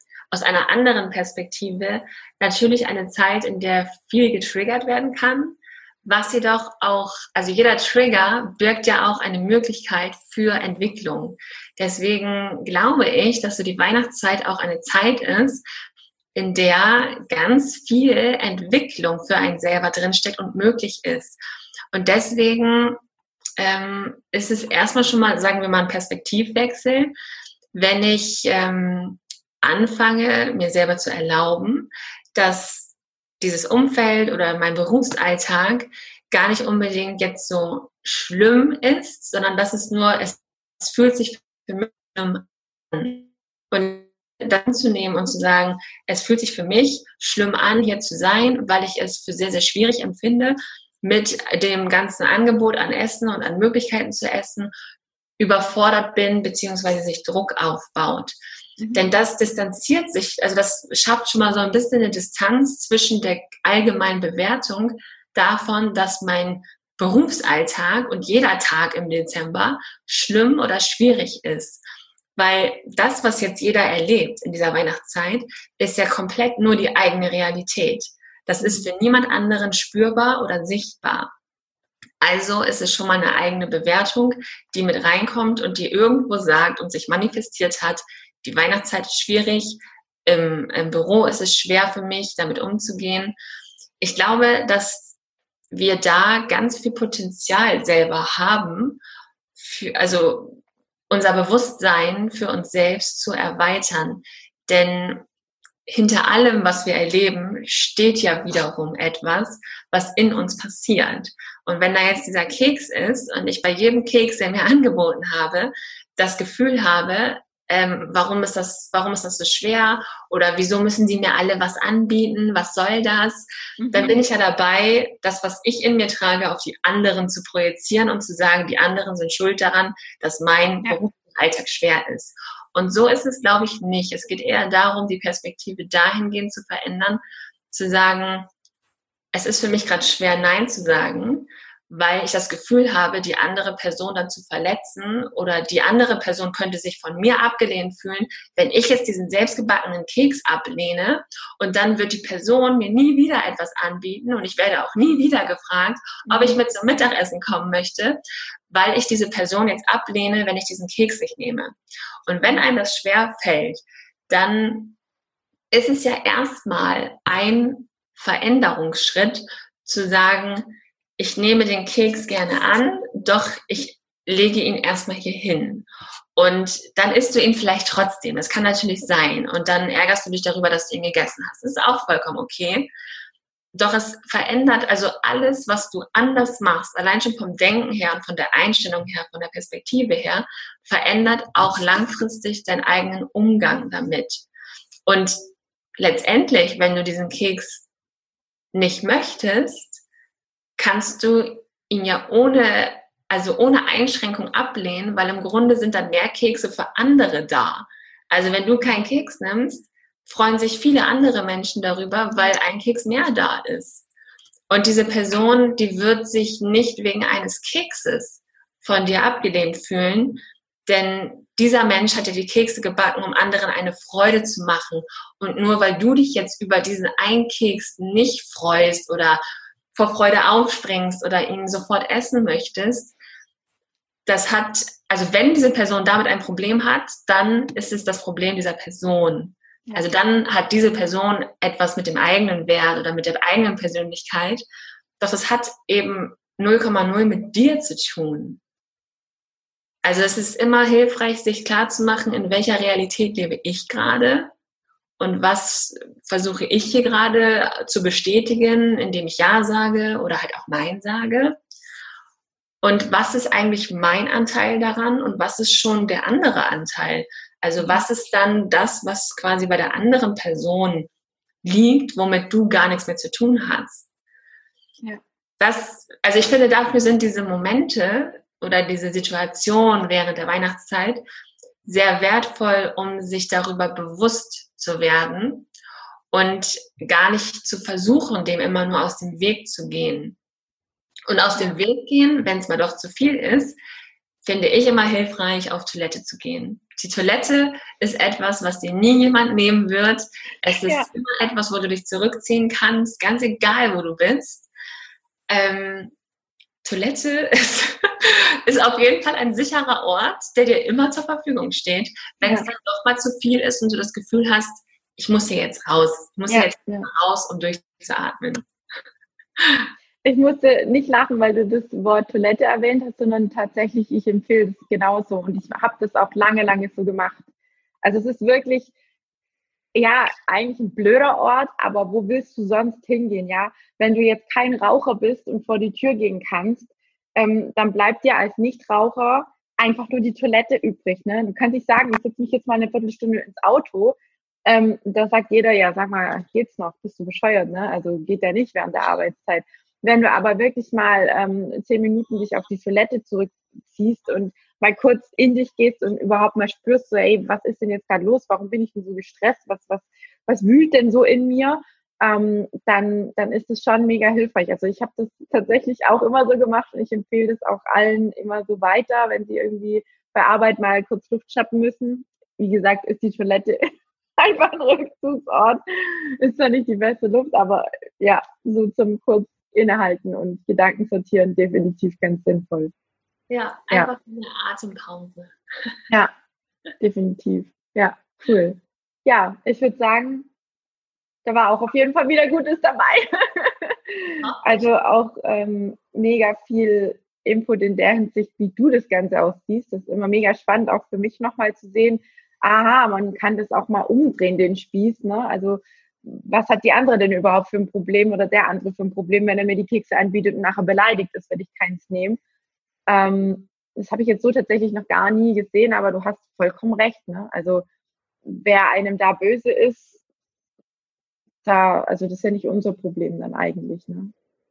aus einer anderen Perspektive natürlich eine Zeit, in der viel getriggert werden kann, was jedoch auch, also jeder Trigger birgt ja auch eine Möglichkeit für Entwicklung. Deswegen glaube ich, dass so die Weihnachtszeit auch eine Zeit ist, in der ganz viel Entwicklung für einen selber drinsteckt und möglich ist. Und deswegen ähm, ist es erstmal schon mal, sagen wir mal, ein Perspektivwechsel, wenn ich ähm, anfange, mir selber zu erlauben, dass dieses Umfeld oder mein Berufsalltag gar nicht unbedingt jetzt so schlimm ist, sondern dass es nur, es, es fühlt sich für mich an. Und dann zu nehmen und zu sagen, es fühlt sich für mich schlimm an, hier zu sein, weil ich es für sehr, sehr schwierig empfinde, mit dem ganzen Angebot an Essen und an Möglichkeiten zu essen, überfordert bin, beziehungsweise sich Druck aufbaut. Mhm. Denn das distanziert sich, also das schafft schon mal so ein bisschen eine Distanz zwischen der allgemeinen Bewertung davon, dass mein Berufsalltag und jeder Tag im Dezember schlimm oder schwierig ist. Weil das, was jetzt jeder erlebt in dieser Weihnachtszeit, ist ja komplett nur die eigene Realität. Das ist für niemand anderen spürbar oder sichtbar. Also ist es schon mal eine eigene Bewertung, die mit reinkommt und die irgendwo sagt und sich manifestiert hat, die Weihnachtszeit ist schwierig, im, im Büro ist es schwer für mich, damit umzugehen. Ich glaube, dass wir da ganz viel Potenzial selber haben, für, also unser Bewusstsein für uns selbst zu erweitern. Denn hinter allem, was wir erleben, steht ja wiederum etwas, was in uns passiert. Und wenn da jetzt dieser Keks ist und ich bei jedem Keks, der mir angeboten habe, das Gefühl habe, ähm, warum ist das, warum ist das so schwer? Oder wieso müssen sie mir alle was anbieten? Was soll das? Mhm. Dann bin ich ja dabei, das, was ich in mir trage, auf die anderen zu projizieren und zu sagen, die anderen sind schuld daran, dass mein ja. Berufsalltag schwer ist. Und so ist es, glaube ich, nicht. Es geht eher darum, die Perspektive dahingehend zu verändern, zu sagen, es ist für mich gerade schwer, Nein zu sagen, weil ich das Gefühl habe, die andere Person dann zu verletzen oder die andere Person könnte sich von mir abgelehnt fühlen, wenn ich jetzt diesen selbstgebackenen Keks ablehne und dann wird die Person mir nie wieder etwas anbieten und ich werde auch nie wieder gefragt, ob ich mit zum Mittagessen kommen möchte, weil ich diese Person jetzt ablehne, wenn ich diesen Keks nicht nehme. Und wenn einem das schwer fällt, dann ist es ja erstmal ein Veränderungsschritt zu sagen, ich nehme den Keks gerne an, doch ich lege ihn erstmal hier hin. Und dann isst du ihn vielleicht trotzdem. Das kann natürlich sein. Und dann ärgerst du dich darüber, dass du ihn gegessen hast. Das ist auch vollkommen okay. Doch es verändert also alles, was du anders machst, allein schon vom Denken her und von der Einstellung her, von der Perspektive her, verändert auch langfristig deinen eigenen Umgang damit. Und letztendlich, wenn du diesen Keks nicht möchtest, kannst du ihn ja ohne, also ohne Einschränkung ablehnen, weil im Grunde sind dann mehr Kekse für andere da. Also wenn du keinen Keks nimmst, freuen sich viele andere Menschen darüber, weil ein Keks mehr da ist. Und diese Person, die wird sich nicht wegen eines Kekses von dir abgelehnt fühlen, denn dieser Mensch hat ja die Kekse gebacken, um anderen eine Freude zu machen. Und nur weil du dich jetzt über diesen einen Keks nicht freust oder vor Freude aufspringst oder ihn sofort essen möchtest, das hat, also wenn diese Person damit ein Problem hat, dann ist es das Problem dieser Person. Also dann hat diese Person etwas mit dem eigenen Wert oder mit der eigenen Persönlichkeit. Doch es hat eben 0,0 mit dir zu tun. Also es ist immer hilfreich, sich klarzumachen, in welcher Realität lebe ich gerade und was versuche ich hier gerade zu bestätigen, indem ich Ja sage oder halt auch Nein sage. Und was ist eigentlich mein Anteil daran und was ist schon der andere Anteil? Also was ist dann das, was quasi bei der anderen Person liegt, womit du gar nichts mehr zu tun hast? Ja. Das, also ich finde, dafür sind diese Momente oder diese Situation während der Weihnachtszeit sehr wertvoll, um sich darüber bewusst zu werden und gar nicht zu versuchen, dem immer nur aus dem Weg zu gehen. Und aus dem Weg gehen, wenn es mal doch zu viel ist, finde ich immer hilfreich, auf Toilette zu gehen. Die Toilette ist etwas, was dir nie jemand nehmen wird. Es ist ja. immer etwas, wo du dich zurückziehen kannst, ganz egal, wo du bist. Ähm, Toilette ist, ist auf jeden Fall ein sicherer Ort, der dir immer zur Verfügung steht. Wenn ja. es dann doch mal zu viel ist und du das Gefühl hast, ich muss hier jetzt raus, ich muss ja, jetzt ja. raus, um durchzuatmen. Ich musste nicht lachen, weil du das Wort Toilette erwähnt hast, sondern tatsächlich, ich empfehle es genauso und ich habe das auch lange, lange so gemacht. Also es ist wirklich, ja, eigentlich ein blöder Ort, aber wo willst du sonst hingehen, ja? Wenn du jetzt kein Raucher bist und vor die Tür gehen kannst, ähm, dann bleibt dir als Nichtraucher einfach nur die Toilette übrig. Ne? Du kannst nicht sagen, ich setze mich jetzt mal eine Viertelstunde ins Auto. ähm, da sagt jeder, ja, sag mal, geht's noch? Bist du bescheuert, ne? Also geht ja nicht während der Arbeitszeit. Wenn du aber wirklich mal ähm, zehn Minuten dich auf die Toilette zurückziehst und mal kurz in dich gehst und überhaupt mal spürst, so, ey, was ist denn jetzt gerade los? Warum bin ich denn so gestresst? Was, was, was wühlt denn so in mir? Ähm, dann, dann ist es schon mega hilfreich. Also ich habe das tatsächlich auch immer so gemacht und ich empfehle das auch allen immer so weiter, wenn sie irgendwie bei Arbeit mal kurz Luft schnappen müssen. Wie gesagt, ist die Toilette einfach ein Rückzugsort. Ist zwar nicht die beste Luft, aber ja, so zum kurz innehalten und Gedanken sortieren definitiv ganz sinnvoll. Ja, einfach ja. eine Atempause. Ja, definitiv. Ja, cool. Ja, ich würde sagen, da war auch auf jeden Fall wieder Gutes dabei. also auch ähm, mega viel Input in der Hinsicht, wie du das Ganze aussiehst. Das ist immer mega spannend, auch für mich nochmal zu sehen, aha, man kann das auch mal umdrehen, den Spieß. Ne? Also was hat die andere denn überhaupt für ein Problem oder der andere für ein Problem, wenn er mir die Kekse anbietet und nachher beleidigt ist, wenn ich keins nehme. Ähm, das habe ich jetzt so tatsächlich noch gar nie gesehen, aber du hast vollkommen recht. Ne? Also wer einem da böse ist, da, also das ist ja nicht unser Problem dann eigentlich. Ne?